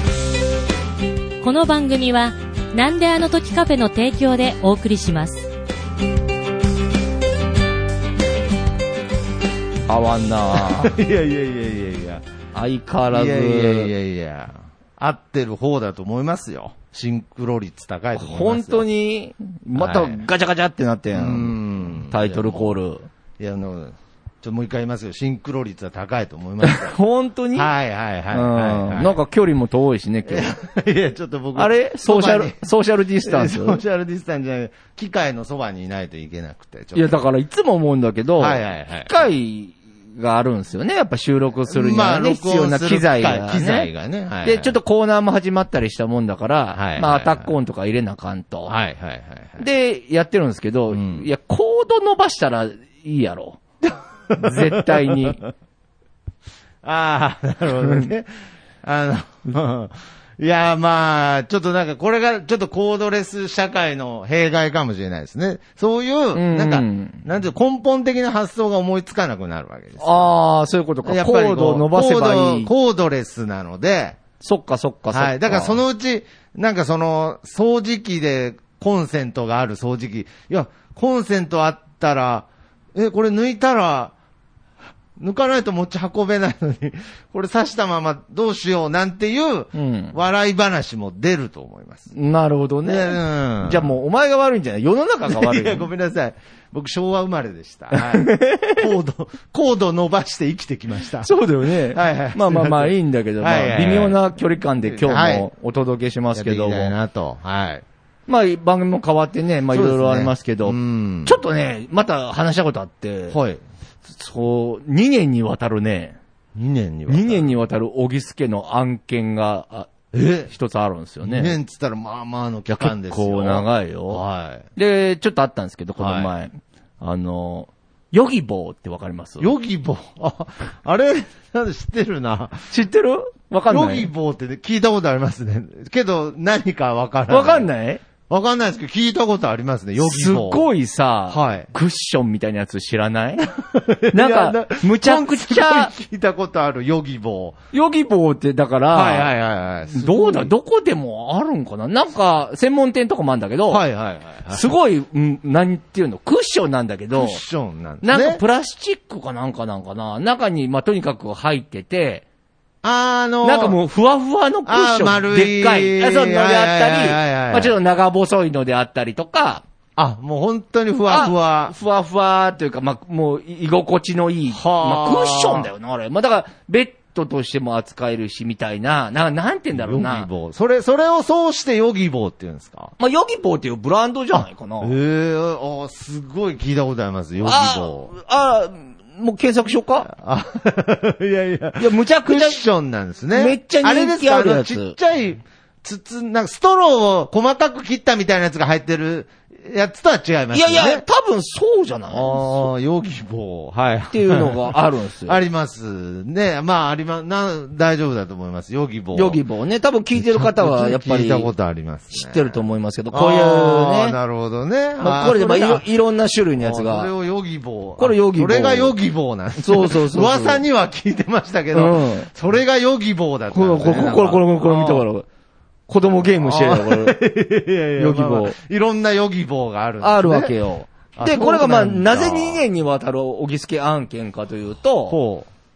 この番組は、なんであの時カフェの提供でお送りします。合わん ないやいやいやいやいや。相変わらいず、やいやいやいや。合ってる方だと思いますよ。シンクロ率高いと思いますよ。本当に、またガチャガチャってなって。うんん。タイトルコール。。いや、あの、ちょっともう一回言いますよ。シンクロ率は高いと思いますよ 本当にはいはいはいはいはうい。んなんか距離も遠いしね、今日。 いや、ちょっと僕。あれソーシャそばにル、ソーシャルディスタンス。 ソーシャルディスタンスじゃない。機械のそばにいないといけなくて。ちょっといや、だからいつも思うんだけど、はいはいはい機械があるんですよね。やっぱ収録するにはね、まあ必要な機材が、録音ね。する機材がねはいはいで、ちょっとコーナーも始まったりしたもんだから、はいはいまあアタック音とか入れなあかんと。はいはいはいはい。で、やってるんですけど、んいや、コード伸ばしたらいいや ろ。絶対に。ああ、なるほどね。あの、 いや、まあ、ちょっとなんか、これが、ちょっとコードレス社会の弊害かもしれないですね。そういう、んなんか、なんていうの根本的な発想が思いつかなくなるわけです。ああ、そういうことか。やっコぱりこーうドを伸ばせばいいコード。コードレスなので、そっかそっかそっか。はい。だからそのうち、なんかその、掃除機でコンセントがある掃除機。いや、コンセントあったら、え、これ抜いたら、抜かないと持ち運べないのに、 これ刺したままどうしようなんていううん、笑い話も出ると思います。なるほどね。ねうんじゃあもうお前が悪いんじゃない世の中が悪い。いや、ごめんなさい。僕、昭和生まれでした。はい、コード、コード伸ばして生きてきまし た。そうだよね。はいはいまあまあまあいいんだけど、まはいはいあはい微妙な距離感で今は日いもお届けしますけどやっていきたいも。なと。はい。まあ番組も変わってね、まあいろいろありますけど、そうですねうんちょっとね、また話したことあって、はい。そう、2年にわたるね、 2年には。 2年にわたる小木助の案件があえ一つあるんですよ2ね。年っつったら、まあまあの期間ですよ。結構長いよはい。で、ちょっとあったんですけど、この前。はあの、ヨギボーってわかりますヨギボー。あ、あれ、 なんで知ってるな。知ってるわかんヨなギい。ボーってね、聞いたことありますね。けど、何かわからない。わかんい。ないわかんないですけど、聞いたことありますね、ヨすギっボー。い。ごいさ、はいクッションみたいなやつ知ら ないなんかな、むちゃくちゃ、すごい聞いたことある、ヨギボヨギボーってだから、ー。はいはいはいはい。すどうだ、どこでもあるんかななんか、専門店とかもあるんだけど、はいはいはいはい。すごい、うんなんていうの、クッションなんだけクどッ、ションなんですなね。んかプラスチックかなんかなんかな中に、まあ、とにかく入ってて、あの、なんかもうふわふわのクッシあーョン、丸でいっかい、あそうのであったはいはいはいはいはり、いまあ、ちょっと長細いのであったりとか、あ、もう本当にふわふあわ。ふわふわというか、まあ、もう居心地のいい。はあまあ、クッションだよな、あれ。まあ、だから、ベッドとしても扱えるし、みたいな、な、なんて言うんだろヨうギな。ボー。それ、それをそうしてヨギボーって言うんですかまあ、ヨギボーっていうブランドじゃないかな。ええあすごい聞いたことあります、ヨギあボー。あ、もう検索しようか。あ、 いやいや。いや、むちゃクくッちゃ、ションなんですね。めっちゃ人気あるやつあれですかあのちっちゃい、つつ、なんかストローを細かく切ったみたいなやつが入ってるやつとは違いまいすやいよね。や、多分そうじゃないああ、ヨギボー。はい。っっていうのがあるんですよ。あります。ね。まあ、ありま、な、大丈夫だと思います。ヨギボー。ヨギボーね。多分聞いてる方は、やっぱ聞り、いたことあります、知ってると思思いますけど、う。こういうあーね。なるほどね。まあ、ーこれでもいそろだいろんな種類のやつあそれが。をヨギボー。これヨギボーそれがヨギボーなんですねそうそうそうそう噂には聞いてましたけど、うんそれがヨギボーだったこれ、これ、これ、これ、これ、これ見てたこれ。子供ゲームしてるよ、これ。いやいやヨギボーまあまあいろんなヨギボーがあるんですねあるわけ。よ。あで、そうこれがまあ、なんだなぜ2年にわたる小木助案件かというと、ほ